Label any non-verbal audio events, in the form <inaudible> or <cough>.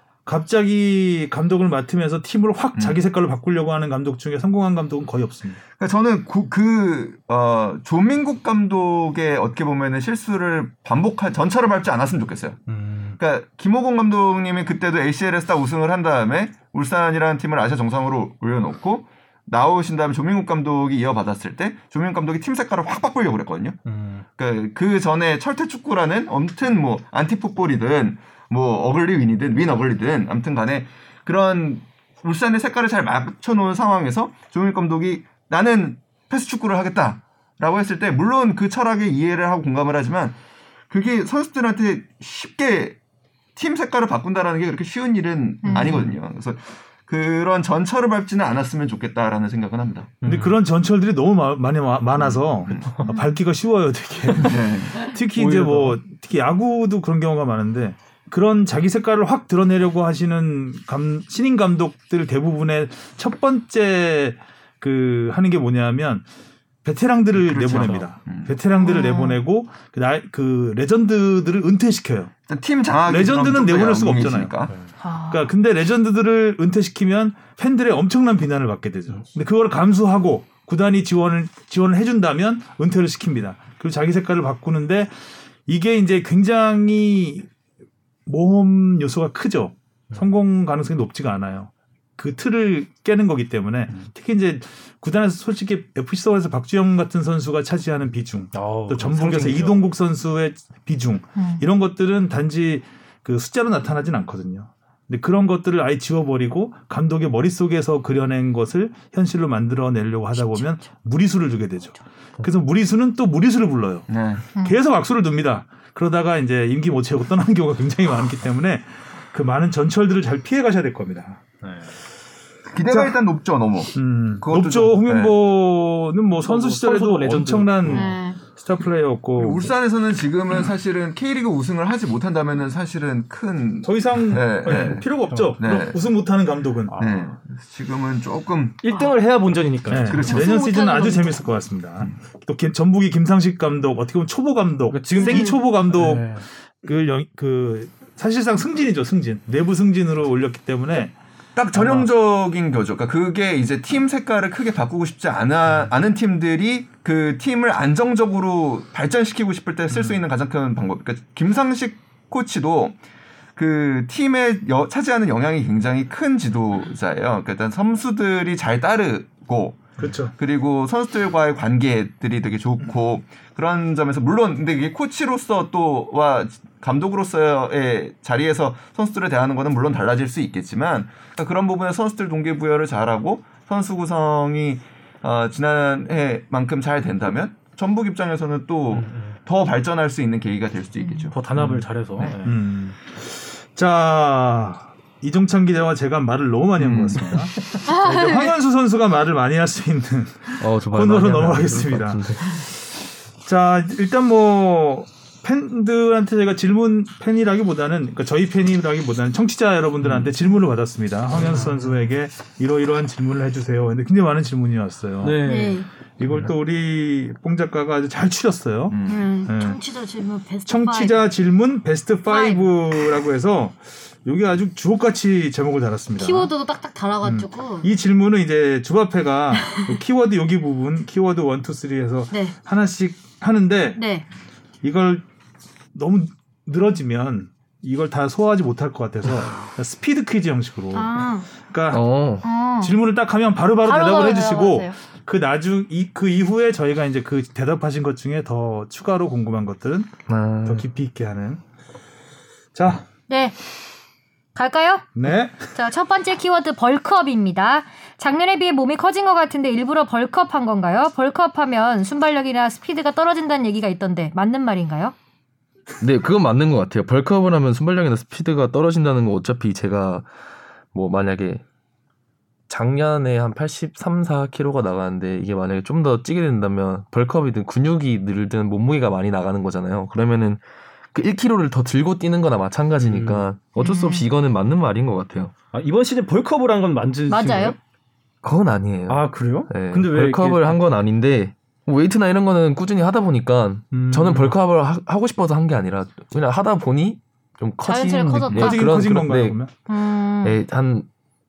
갑자기 감독을 맡으면서 팀을 확 음. 자기 색깔로 바꾸려고 하는 감독 중에 성공한 감독은 거의 없습니다. 그러니까 저는 그, 그, 어, 조민국 감독의 어떻게 보면은 실수를 반복할, 전차를 밟지 않았으면 좋겠어요. 음, 그러니까 김호곤 감독님이 그때도 ACL에서 딱 우승을 한 다음에 울산이라는 팀을 아시아 정상으로 올려놓고 나오신 다음에 조민국 감독이 이어받았을 때 조민국 감독이 팀 색깔을 확 바꾸려고 그랬거든요. 음. 그러니까 그 전에 철퇴 축구라는 아무튼 뭐 안티풋볼이든 뭐 어글리 윈이든 윈 어글리든 아무튼 간에 그런 울산의 색깔을 잘 맞춰 놓은 상황에서 조민 감독이 나는 패스 축구를 하겠다라고 했을 때 물론 그 철학에 이해를 하고 공감을 하지만 그게 선수들한테 쉽게 팀 색깔을 바꾼다라는 게 그렇게 쉬운 일은 음. 아니거든요. 그래서 그런 전철을 밟지는 않았으면 좋겠다라는 <laughs> 생각은 합니다. 음. 근데 그런 전철들이 너무 마- 많이 와- 많아서 밟기가 쉬워요, 되게. 네. 특히 이제 뭐 특히 야구도 그런 경우가 많은데 그런 자기 색깔을 확 드러내려고 하시는 감- 신인 감독들 대부분의 첫 번째 그 하는 게 뭐냐면 베테랑들을 그렇죠. 내보냅니다. 음. 베테랑들을 어. 내보내고 그, 나- 그 레전드들을 은퇴시켜요. 일단 팀 장악이 레전드는 아, 그럼 좀더 내보낼 수가 양궁이시니까. 아. 그러니까 근데 레전드들을 은퇴시키면 팬들의 엄청난 비난을 받게 되죠. 근데 그걸 감수하고 구단이 지원을 지원을 해준다면 은퇴를 시킵니다. 그리고 자기 색깔을 바꾸는데 이게 이제 굉장히 모험 요소가 크죠. 성공 가능성이 높지가 않아요. 그 틀을 깨는 거기 때문에 특히 이제 구단에서 솔직히 FC 서울에서 박주영 같은 선수가 차지하는 비중, 어, 또 전북에서 이동국 선수의 비중 음. 이런 것들은 단지 그 숫자로 나타나진 않거든요. 근데 그런 것들을 아예 지워버리고 감독의 머릿속에서 그려낸 것을 현실로 만들어내려고 하다 보면 무리수를 주게 되죠. 그래서 무리수는 또 무리수를 불러요. 네. 계속 악수를 둡니다. 그러다가 이제 임기 못 채우고 떠나는 경우가 굉장히 많기 때문에 그 많은 전철들을 잘 피해 가셔야 될 겁니다. 네. 기대가 일단 높죠, 너무. 음, 그것도 높죠. 좀, 홍명보는 뭐 선수 뭐 시절에도 선수도 레전드. 엄청난 네. 스타 플레이였고 울산에서는 지금은 사실은 K리그 우승을 하지 못한다면은 사실은 큰 더 이상 네, 네, 네. 필요가 없죠. 네. 그럼 우승 못하는 감독은. 네. 지금은 조금 1등을 해야 본전이니까요. 네, 그렇죠. 음. 내년 우승 시즌은 못하는 감독. 아주 재밌을 것 같습니다. 또 김- 전북이 김상식 감독 어떻게 보면 초보 감독, 그러니까 지금 지금 세기 좀- 초보 감독을 네. 영- 그 사실상 승진이죠 승진 내부 승진으로 올렸기 때문에 딱 전형적인 거죠. 그러니까 그게 이제 팀 색깔을 크게 바꾸고 싶지 않아, 않은 팀들이 그 팀을 안정적으로 발전시키고 싶을 때 쓸 수 있는 가장 큰 방법. 그러니까 김상식 코치도 그 팀에 여- 차지하는 영향이 굉장히 큰 지도자예요. 그러니까 일단 선수들이 잘 따르고 그렇죠. 그리고 선수들과의 관계들이 되게 좋고 그런 점에서 물론 근데 이게 코치로서 또와 감독으로서의 자리에서 선수들을 대하는 거는 물론 달라질 수 있겠지만 그러니까 그런 부분에 선수들 동기부여를 잘하고 선수 구성이 어, 지난해만큼 잘 된다면 전북 입장에서는 또 더 발전할 수 있는 계기가 될 수도 있겠죠. 음. 더 단합을 잘해서 네. 음. 자 이종찬 기자와 제가 말을 너무 많이 음. 한 것 같습니다. 자, 이제 황현수 선수가 말을 많이 할 수 있는 어, 저 코너로 많이 하면 안 넘어가겠습니다. 좋을 것 같은데. 자 일단 뭐 팬들한테 제가 질문 팬이라기보다는 그러니까 저희 팬이라기보다는 청취자 여러분들한테 음. 질문을 받았습니다. 황현수 선수에게 이러이러한 질문을 해주세요. 근데 굉장히 많은 질문이 왔어요. 네. 네. 이걸 또 우리 뽕 작가가 아주 잘 추렸어요. 음, 네. 청취자 질문 베스트 청취자 질문 베스트 5라고 해서 이게 아주 주옥같이 제목을 달았습니다. 5. 키워드도 딱딱 달아가지고 음. 이 질문은 이제 주바페가 그 키워드 여기 부분 키워드 1, 2, 3에서 네. 하나씩 하는데 네. 이걸 너무 늘어지면 이걸 다 소화하지 못할 것 같아서 스피드 퀴즈 형식으로 아. 그러니까 어. 어. 질문을 딱 하면 바로바로 바로 대답을 바로 해주시고 대답하세요. 그 나중 이 그 이후에 저희가 이제 그 대답하신 것 중에 더 추가로 궁금한 것들은 아. 더 깊이 있게 하는 자 네. 갈까요? 네. 자, 첫 번째 키워드 벌크업입니다. 작년에 비해 몸이 커진 것 같은데 일부러 벌크업한 건가요? 벌크업하면 순발력이나 스피드가 떨어진다는 얘기가 있던데 맞는 말인가요? 네, 그건 맞는 것 같아요. 벌크업을 하면 순발력이나 스피드가 떨어진다는 거 어차피 제가 뭐 만약에 작년에 한 83, 4kg가 나가는데 이게 만약에 좀 더 찌게 된다면 벌크업이든 근육이 늘든 몸무게가 많이 나가는 거잖아요. 그러면은 그 1kg를 더 들고 뛰는 거나 마찬가지니까 음. 어쩔 수 없이 이거는 맞는 말인 것 같아요. 아, 이번 시즌 벌크업을 한 건 만지 맞아요? 그건 아니에요. 아 그래요? 네, 근데 왜 벌크업을 이렇게- 한 건 아닌데 뭐 웨이트나 이런 거는 꾸준히 하다 보니까 음. 저는 벌크업을 하, 고 싶어서 한 게 아니라 그냥 하다 보니 좀 커진 자연스레 느낌- 커졌다. 네, 커지긴 그런- 커진 그런- 건가요 네, 그러면? 음. 네, 한